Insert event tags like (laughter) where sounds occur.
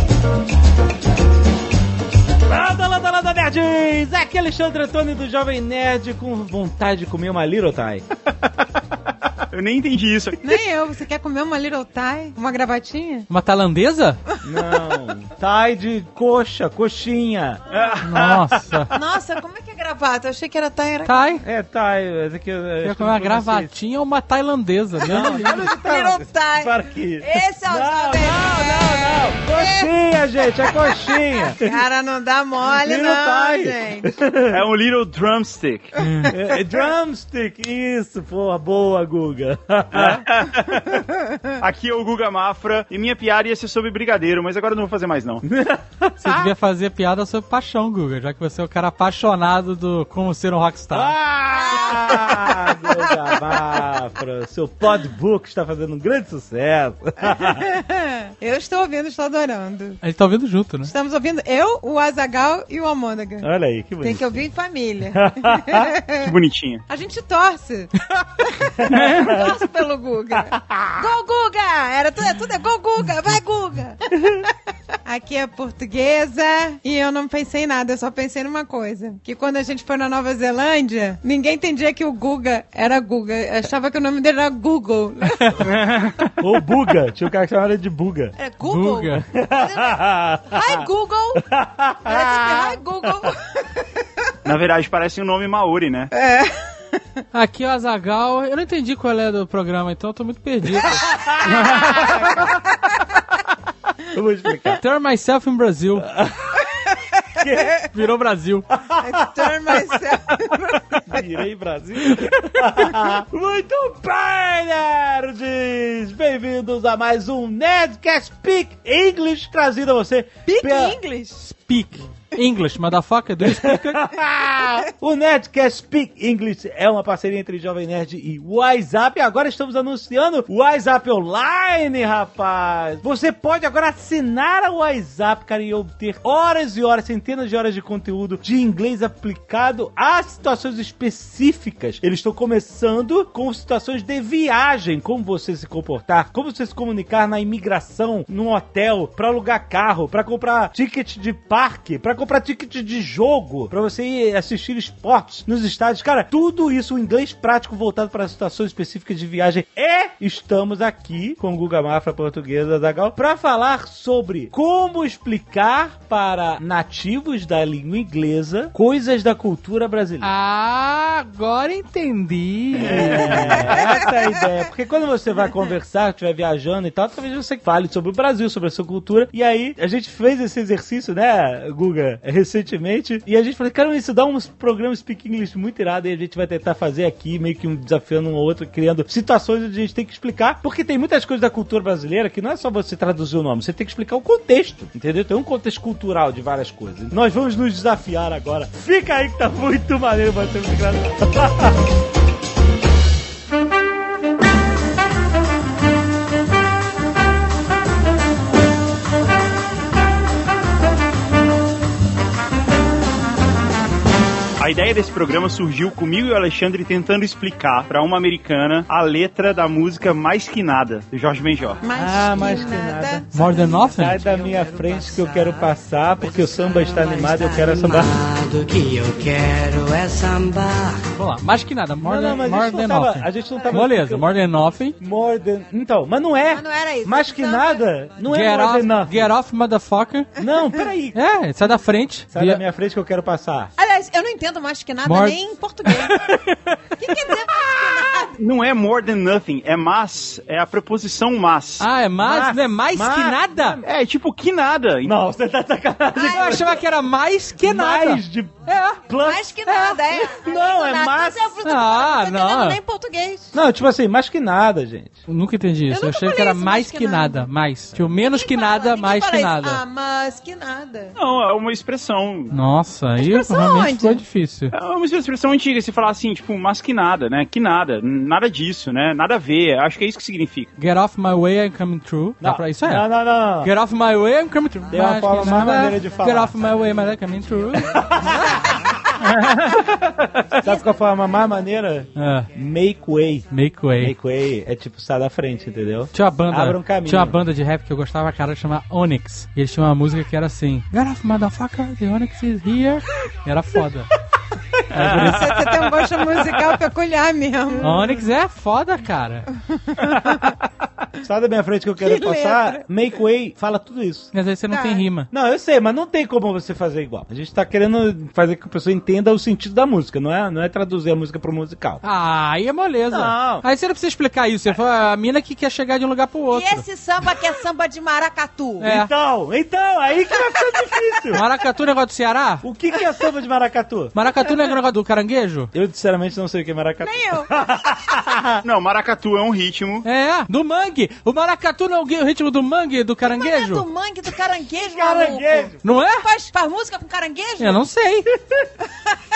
Nerd. Lada, lada, lada, nerds! Aqui é Alexandre Antônio do Jovem Nerd com vontade de comer uma Little Thai. Eu nem entendi isso. Nem eu. Você quer comer uma little Thai? Uma gravatinha? Uma tailandesa? Não. (laughs) Thai de coxa, coxinha. (laughs) Nossa. Nossa, como é que é gravata? Eu achei que era Thai. Era... Thai? É, Thai. Mas aqui, eu Quer comer uma gravatinha ou uma tailandesa? né? Não, Little Thai. Para aqui. Esse é o Não, não, Jovem não, não. Coxinha, gente, é coxinha. Nerd. Cara, não dá mole Little não, Thai. gente. É um little drumstick. É, é drumstick, isso, porra, boa, Guga. (laughs) Aqui é o Guga Mafra e minha piada ia ser sobre brigadeiro, mas agora eu não vou fazer mais não. Você devia fazer piada sobre paixão, Guga, já que você é o cara apaixonado do como ser um rockstar. Ah, Guga Mafra, seu podbook está fazendo um grande sucesso. (laughs) Eu estou ouvindo, estou adorando. A gente tá ouvindo junto, né? Estamos ouvindo eu, o Azagal e o Almôndega. Olha aí, que Tem bonito. que ouvir em (laughs) família. Que bonitinha. A gente torce. (laughs) torce pelo Guga. Gol, Guga! Era tudo, é tudo é gol, Guga! Vai, Guga! Aqui é portuguesa e eu não pensei em nada, eu só pensei numa coisa. Que quando a gente foi na Nova Zelândia, ninguém entendia que o Guga era Guga. Eu achava que o nome dele era Google. Ou Buga, tinha um cara que chamava ele de (laughs) Buga. Era Google? Guga. Hi, Google! Era tipo, hi, Google! Na verdade, parece um nome maori, né? Aqui é o Azagal. Eu não entendi qual é do programa, então eu tô muito (laughs) perdido. Eu vou explicar. Turn myself (laughs) in Brasil. Virou Brasil. I turn myself. Virei Brasil. (laughs) Muito bem, nerds! Bem-vindos a mais um Nerdcast Speak English trazido a você Big pela- English! Speak. English, motherfucker. Do (laughs) you speak? O Nerdcast Speak English é uma parceria entre Jovem Nerd e WhatsApp. E agora estamos anunciando o WhatsApp Online, rapaz. Você pode agora assinar a WhatsApp, cara, e obter horas e horas, centenas de horas de conteúdo de inglês aplicado a situações específicas. Eles estão começando com situações de viagem, como você se comportar, como você se comunicar na imigração, num hotel, pra alugar carro, pra comprar ticket de parque, pra comprar ticket de jogo, pra você ir assistir esportes nos estádios. Cara, tudo isso em inglês prático voltado para situações específicas de viagem. E estamos aqui com o Guga Mafra, portuguesa da Gal, pra falar sobre como explicar para nativos da língua inglesa coisas da cultura brasileira. Ah, agora entendi. É, essa é a ideia. Porque quando você vai conversar, estiver viajando e tal, talvez você fale sobre o Brasil, sobre a sua cultura. E aí, a gente fez esse exercício, né, Guga, recentemente. E a gente falou, cara, isso dá uns programas Speak English muito irado. E a gente vai tentar fazer aqui, meio que um desafiando um ao outro, criando situações onde a gente tem que explicar. Porque tem muitas coisas da cultura brasileira que não é só você traduzir o nome, você tem que explicar o contexto, entendeu? Tem um contexto cultural de várias coisas. Nós vamos nos desafiar agora. Fica aí que tá muito maneiro, vai ser muito engraçado. A ideia desse programa surgiu comigo e o Alexandre tentando explicar pra uma americana a letra da música Mais Que Nada, do Jorge Benjor. Mais Ah, que mais que nada. nada. More than nothing? Sai da minha frente que eu quero passar, porque o samba está animado, eu quero sambar. O que eu quero é sambar. Vamos lá. Mais que nada. More Não, não, than, mas a more gente não than tava- nothing. a gente não tava- Beleza. More than nothing. More than... Então, mas não é. Mas não era isso. então, né? Mais que Samba- nada, não é get, more off, than nothing. get off, motherfucker. Não, (laughs) peraí. É, sai da frente. Sai Via- da minha frente que eu quero passar. Aliás, eu não entendo mais que nada Mor- nem em português. O que quer dizer mais que nada? Não é more than nothing, é mas, é a preposição mas. Ah, é mais, Mas- não é mais que mas- nada? É, tipo que nada. Não, você tá sacanagem. Eu achava que era mais (laughs) que nada. Mais de... É. Plus... Mais que nada, é. (laughs) Não, é mais- Mas eu não tô Ah, não. entendendo nem em português. Não, tipo assim, mais que nada, gente. Eu nunca entendi Eu isso. Eu, nunca achei que falei era isso, mais que, nada. Mais. Tipo, menos que Ninguém fala- nada, ninguém mais fala que isso. nada. Ah, mas que nada. Não, é uma expressão. Nossa, aí Expressão realmente onde? ficou difícil. É uma expressão antiga, se falar assim, tipo, mas que nada, né? Que nada, nada disso, né? Nada a ver, acho que é isso que significa. Get off my way, I'm coming through. Dá pra isso é. Não, não, não. Get off my way, I'm coming through. Tem uma Mais que forma mais nada. maneira de falar. (laughs) Get off my way, I'm coming through. Sabe qual foi a mais maneira? Ah, Make way. make way. Make way é tipo sai da frente, entendeu? Tinha uma banda, Abra um caminho. tinha uma banda de rap que eu gostava, cara, chamava Onyx. E eles tinham uma música que era assim: Get off, motherfucker, the Onyx is here. E era foda. Você, você tem um gosto musical peculiar mesmo. Onyx é foda, cara. Sai da minha frente que eu quero (laughs) Que passar. Make way fala tudo isso. Mas aí você não Tá. tem rima. Não, eu sei, mas não tem como você fazer igual. A gente tá querendo fazer que a pessoa entenda o sentido da música, não é, não é traduzir a música pro musical. Ah, aí é moleza. Não. Aí você não precisa explicar isso. Você fala, a mina que quer chegar de um lugar pro E outro. esse samba que é samba de maracatu? É. Então, então, aí que vai ficar difícil. Maracatu é negócio do Ceará? O que, que é samba de maracatu? Maracatu não é negócio do caranguejo? Eu, sinceramente, não sei o que é maracatu. Nem eu. Não, maracatu é um ritmo. É, do mangue. O maracatu não é o gui- o ritmo do mangue, do Mas não é do caranguejo? mangue, do caranguejo, maluco. Caranguejo. Não é? Faz, faz música com caranguejo? Eu É, não sei.